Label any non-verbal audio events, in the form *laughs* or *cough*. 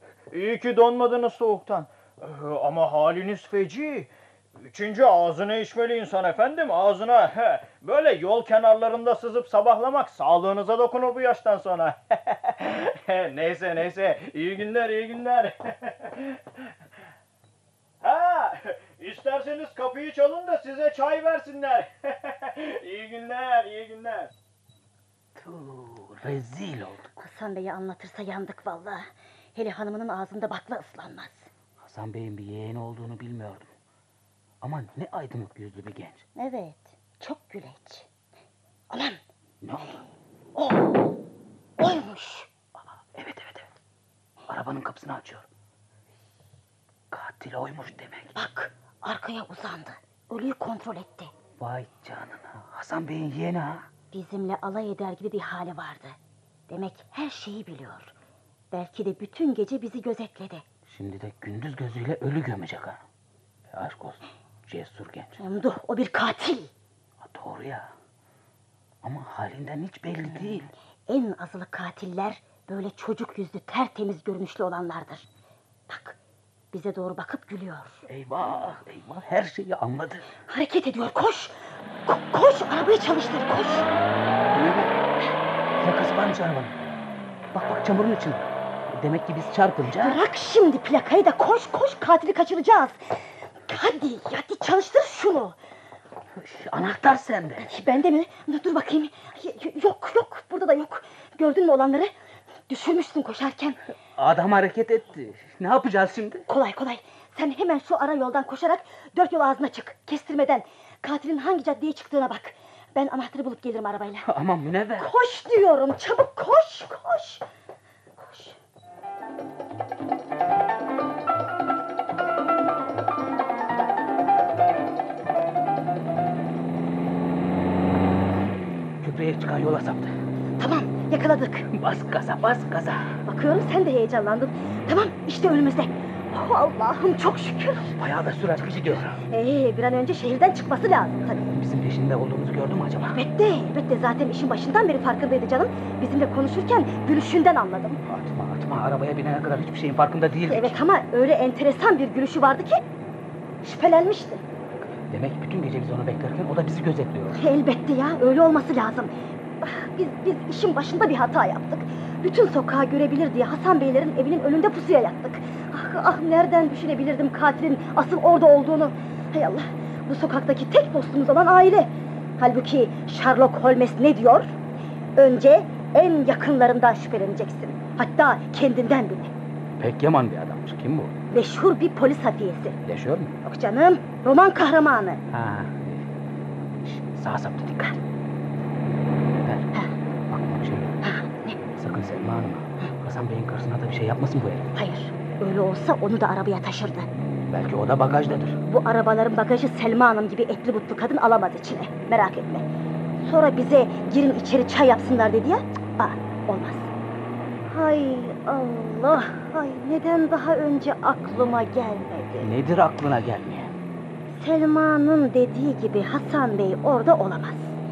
İyi ki donmadınız soğuktan. Ee, Ama haliniz feci. Üçüncü ağzını içmeli insan efendim ağzına. He, Böyle yol kenarlarında sızıp sabahlamak sağlığınıza dokunur bu yaştan sonra. *laughs* Eh, neyse neyse iyi günler iyi günler. *laughs* ha, isterseniz kapıyı çalın da size çay versinler. iyi günler iyi günler. Tuh, rezil olduk. Hasan Bey'e anlatırsa yandık vallahi. Hele hanımının ağzında bakla ıslanmaz. Hasan Bey'in bir yeğeni olduğunu bilmiyordum. Ama ne aydınlık yüzlü bir genç. Evet, çok güleç. Aman, Ne oldu? oymuş. Evet evet evet. Arabanın kapısını açıyor. Katil oymuş demek. Bak, arkaya uzandı. Ölüyü kontrol etti. Vay canına. Hasan Bey'in yeğeni ha. Bizimle alay eder gibi bir hali vardı. Demek her şeyi biliyor. Belki de bütün gece bizi gözetledi. Şimdi de gündüz gözüyle ölü gömecek ha. E, aşk olsun. Cesur genç. Memduh, o bir katil. Ha, doğru ya. Ama halinden hiç belli değil. En azılı katiller böyle çocuk yüzlü tertemiz görünüşlü olanlardır. Bak, bize doğru bakıp gülüyor. Eyvah eyvah her şeyi anladı. Hareket ediyor, koş! Ko- koş, arabayı çalıştır, koş! Plakası varmış arabanın. Bak bak çamurun içinde. Demek ki biz çarpınca... Bırak şimdi plakayı da koş koş katili kaçıracağız. Hadi hadi çalıştır şunu. Anahtar sende. Bende mi? Dur, dur bakayım. Y- y- Yok yok burada da yok. Gördün mü olanları? Düşürmüşsün koşarken. Adam hareket etti. Ne yapacağız şimdi? Kolay kolay. Sen hemen şu ara yoldan koşarak dört yol ağzına çık. Kestirmeden. Katilin hangi caddeye çıktığına bak. Ben anahtarı bulup gelirim arabayla. Ama münevver. Koş diyorum çabuk koş koş. Koş. Köprüye çıkan yola saptı. Tamam yakaladık. Bas gaza bas gaza. Bakıyorum sen de heyecanlandın. Tamam işte önümüzde. Oh, Allah'ım çok şükür. Bayağı da sürat gidiyor. Ee, bir an önce şehirden çıkması lazım tabii. Bizim peşinde olduğumuzu gördü mü acaba? Elbette, elbette zaten işin başından beri farkındaydı canım. Bizimle konuşurken gülüşünden anladım. Atma atma arabaya binene kadar hiçbir şeyin farkında değildik. Evet ama öyle enteresan bir gülüşü vardı ki şüphelenmişti. Demek bütün gece biz onu beklerken o da bizi gözetliyor. Elbette ya, öyle olması lazım. Ah, Biz, biz işin başında bir hata yaptık. Bütün sokağı görebilir diye Hasan Beylerin evinin önünde pusuya yattık. Ah, ah nereden düşünebilirdim katilin asıl orada olduğunu. Hay Allah, bu sokaktaki tek dostumuz olan aile. Halbuki Sherlock Holmes ne diyor? Önce en yakınlarından şüpheleneceksin. Hatta kendinden bile. Pek yaman bir adammış. Kim bu? Meşhur bir polis hafiyesi. Yaşıyor mu? Yok canım, roman kahramanı. Ha. Şş, Sağa saptı dikkat. Ver. Bakma bir şey yok. Ha, ne? Sakın Selma Hanım'a. Hasan Bey'in karşısına da bir şey yapmasın bu herif. Hayır, öyle olsa onu da arabaya taşırdı. Belki o da bagajdadır. Bu arabaların bagajı Selma Hanım gibi etli butlu kadın alamaz içine. Merak etme. Sonra bize girin içeri çay yapsınlar dedi ya. Aa, olmaz. Hay Allah. Hay neden daha önce aklıma gelmedi? Nedir aklına gelmeyen? Selma'nın dediği gibi Hasan Bey orada olamaz.